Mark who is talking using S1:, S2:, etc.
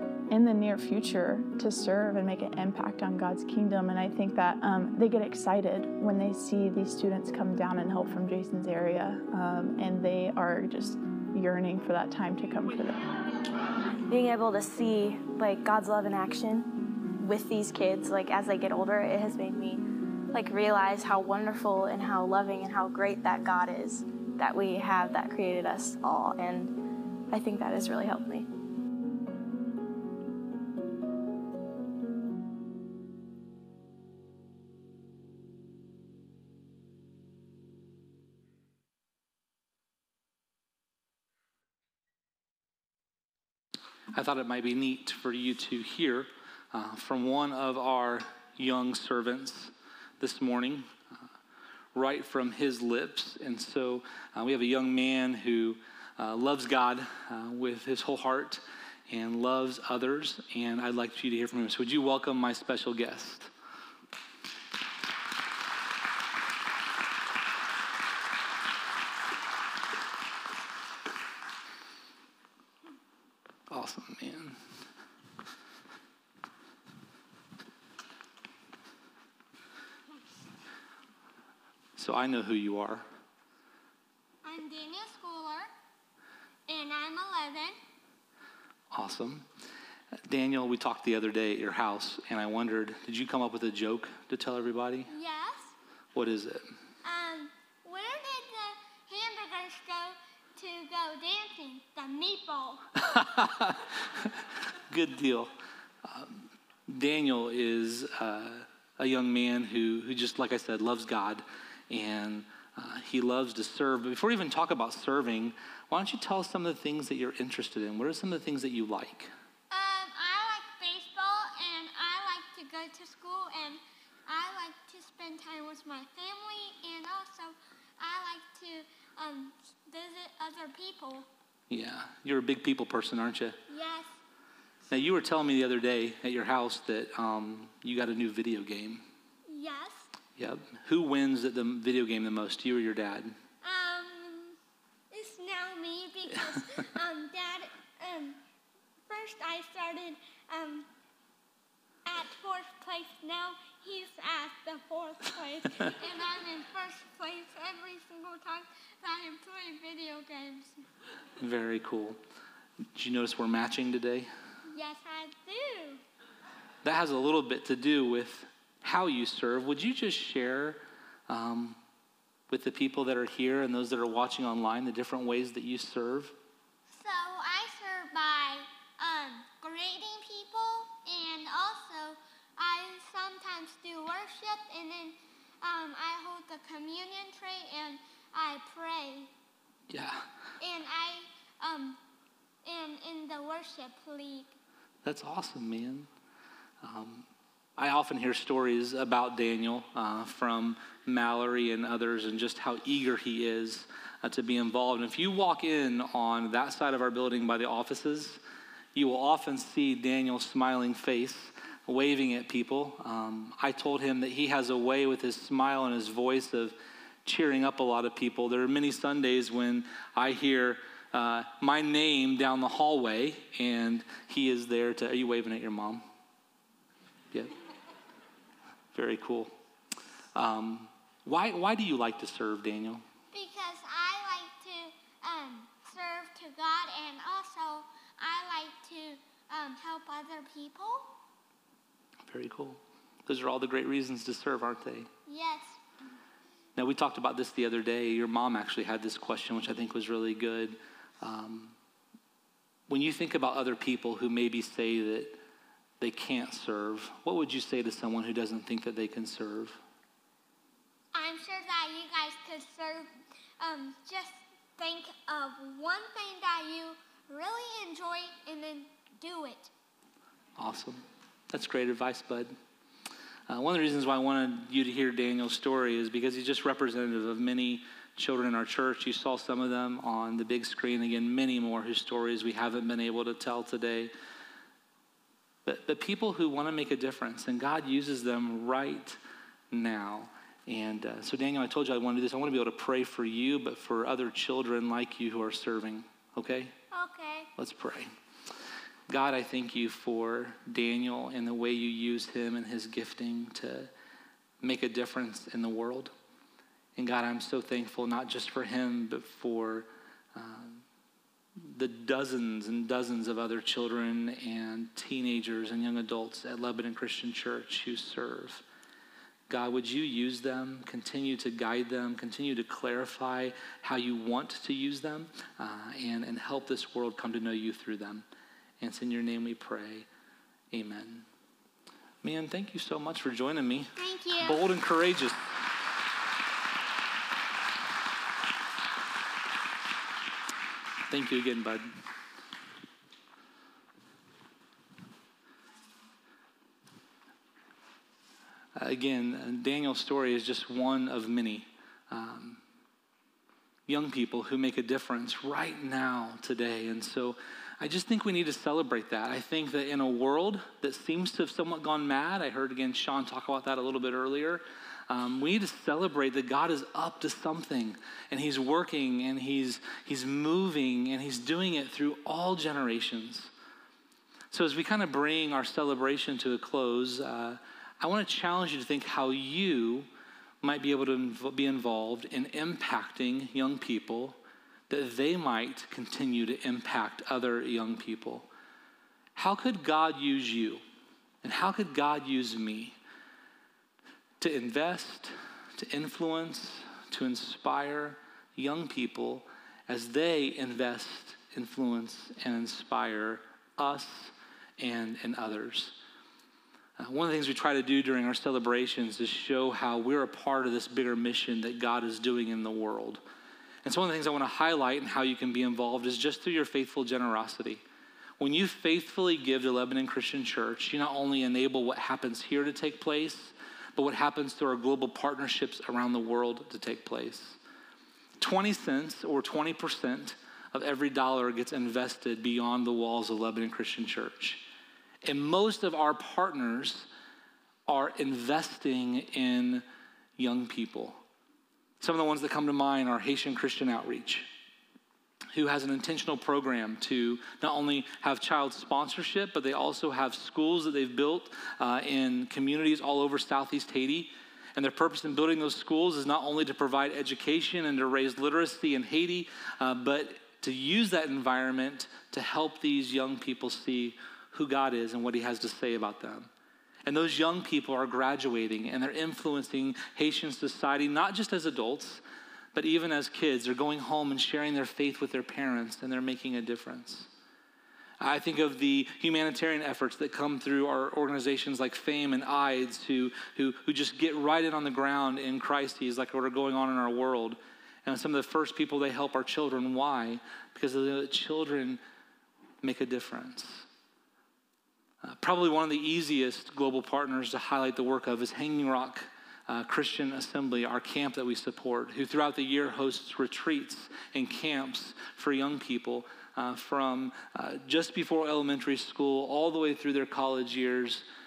S1: in the near future to serve and make an impact on God's kingdom. And I think that um, they get excited when they see these students come down and help from Jason's area, um, and they are just yearning for that time to come for them.
S2: Being able to see like God's love in action with these kids, like as they get older, it has made me like realize how wonderful and how loving and how great that God is that we have that created us all. And I think that has really helped me.
S3: I thought it might be neat for you to hear uh, from one of our young servants this morning, uh, right from his lips. And so uh, we have a young man who uh, loves God uh, with his whole heart and loves others. And I'd like you to hear from him. So, would you welcome my special guest? Awesome, man. So I know who you are.
S4: I'm Daniel Schooler, and I'm 11.
S3: Awesome. Daniel, we talked the other day at your house, and I wondered, did you come up with a joke to tell everybody?
S4: Yes.
S3: What is it?
S4: Um, where did the hamburgers go to go dancing? The meatball.
S3: Good deal. Um, Daniel is uh, a young man who, who just, like I said, loves God and uh, he loves to serve. But before we even talk about serving, why don't you tell us some of the things that you're interested in? What are some of the things that you like?
S4: Um, I like baseball, and I like to go to school, and I like to spend time with my family, and also I like to um, visit other people.
S3: Yeah, you're a big people person, aren't you?
S4: Yes.
S3: Now, you were telling me the other day at your house that um, you got a new video game. Yep. Who wins at the video game the most, you or your dad?
S4: Um, it's now me because um, Dad. Um, first I started um at fourth place. Now he's at the fourth place, and I'm in first place every single time that I play video games.
S3: Very cool. Did you notice we're matching today?
S4: Yes, I do.
S3: That has a little bit to do with how you serve. Would you just share um, with the people that are here and those that are watching online the different ways that you serve?
S4: So I serve by um, grading people, and also I sometimes do worship, and then um, I hold the communion tray and I pray,
S3: Yeah,
S4: and I um, am in the worship league.
S3: that's awesome, man. Um, I often hear stories about Daniel uh, from Mallory and others and just how eager he is uh, to be involved. And if you walk in on that side of our building by the offices, you will often see Daniel's smiling face waving at people. Um, I told him that he has a way with his smile and his voice of cheering up a lot of people. There are many Sundays when I hear uh, my name down the hallway, and he is there to. Are you waving at your mom? Yeah. Very cool. Um, why, why do you like to serve, Daniel?
S4: Because I like to um, serve to God, and also I like to um, help other people.
S3: Very cool. Those are all the great reasons to serve, aren't they?
S4: Yes.
S3: Now, we talked about this the other day. Your mom actually had this question, which I think was really good. Um, when you think about other people who maybe say that they can't serve, what would you say to someone who doesn't think that they can serve?
S4: I'm sure that you guys could serve. Um, just think of one thing that you really enjoy and then do it.
S3: Awesome. That's great advice, bud. Uh, one of the reasons why I wanted you to hear Daniel's story is because he's just representative of many children in our church. You saw some of them on the big screen. Again, many more whose stories we haven't been able to tell today. But, but people who want to make a difference, and God uses them right now. And uh, so, Daniel, I told you I want to do this. I want to be able to pray for you, but for other children like you who are serving. Okay?
S4: Okay.
S3: Let's pray. God, I thank you for Daniel and the way you use him and his gifting to make a difference in the world. And God, I'm so thankful not just for him, but for um, the dozens and dozens of other children and teenagers and young adults at Lebanon Christian Church who serve. God, would you use them, continue to guide them, continue to clarify how you want to use them, uh, and, and help this world come to know you through them. And it's in your name we pray. Amen. Man, thank you so much for joining me.
S4: Thank you.
S3: Bold and courageous. Thank you again, bud. Again, Daniel's story is just one of many um, young people who make a difference right now, today. And so I just think we need to celebrate that. I think that in a world that seems to have somewhat gone mad, I heard again Sean talk about that a little bit earlier. Um, we need to celebrate that God is up to something and He's working and He's, he's moving and He's doing it through all generations. So, as we kind of bring our celebration to a close, uh, I want to challenge you to think how you might be able to inv- be involved in impacting young people that they might continue to impact other young people. How could God use you? And how could God use me to invest, to influence, to inspire young people as they invest, influence, and inspire us and, and others? Uh, one of the things we try to do during our celebrations is show how we're a part of this bigger mission that God is doing in the world. And so, one of the things I want to highlight and how you can be involved is just through your faithful generosity. When you faithfully give to Lebanon Christian Church, you not only enable what happens here to take place, but what happens through our global partnerships around the world to take place. 20 cents or 20% of every dollar gets invested beyond the walls of Lebanon Christian Church. And most of our partners are investing in young people. Some of the ones that come to mind are Haitian Christian Outreach, who has an intentional program to not only have child sponsorship, but they also have schools that they've built uh, in communities all over Southeast Haiti. And their purpose in building those schools is not only to provide education and to raise literacy in Haiti, uh, but to use that environment to help these young people see who God is and what He has to say about them. And those young people are graduating and they're influencing Haitian society, not just as adults, but even as kids. They're going home and sharing their faith with their parents and they're making a difference. I think of the humanitarian efforts that come through our organizations like FAME and IDES who, who, who just get right in on the ground in crises like what are going on in our world. And some of the first people they help are children. Why? Because the children make a difference. Uh, probably one of the easiest global partners to highlight the work of is Hanging Rock uh, Christian Assembly, our camp that we support, who throughout the year hosts retreats and camps for young people uh, from uh, just before elementary school all the way through their college years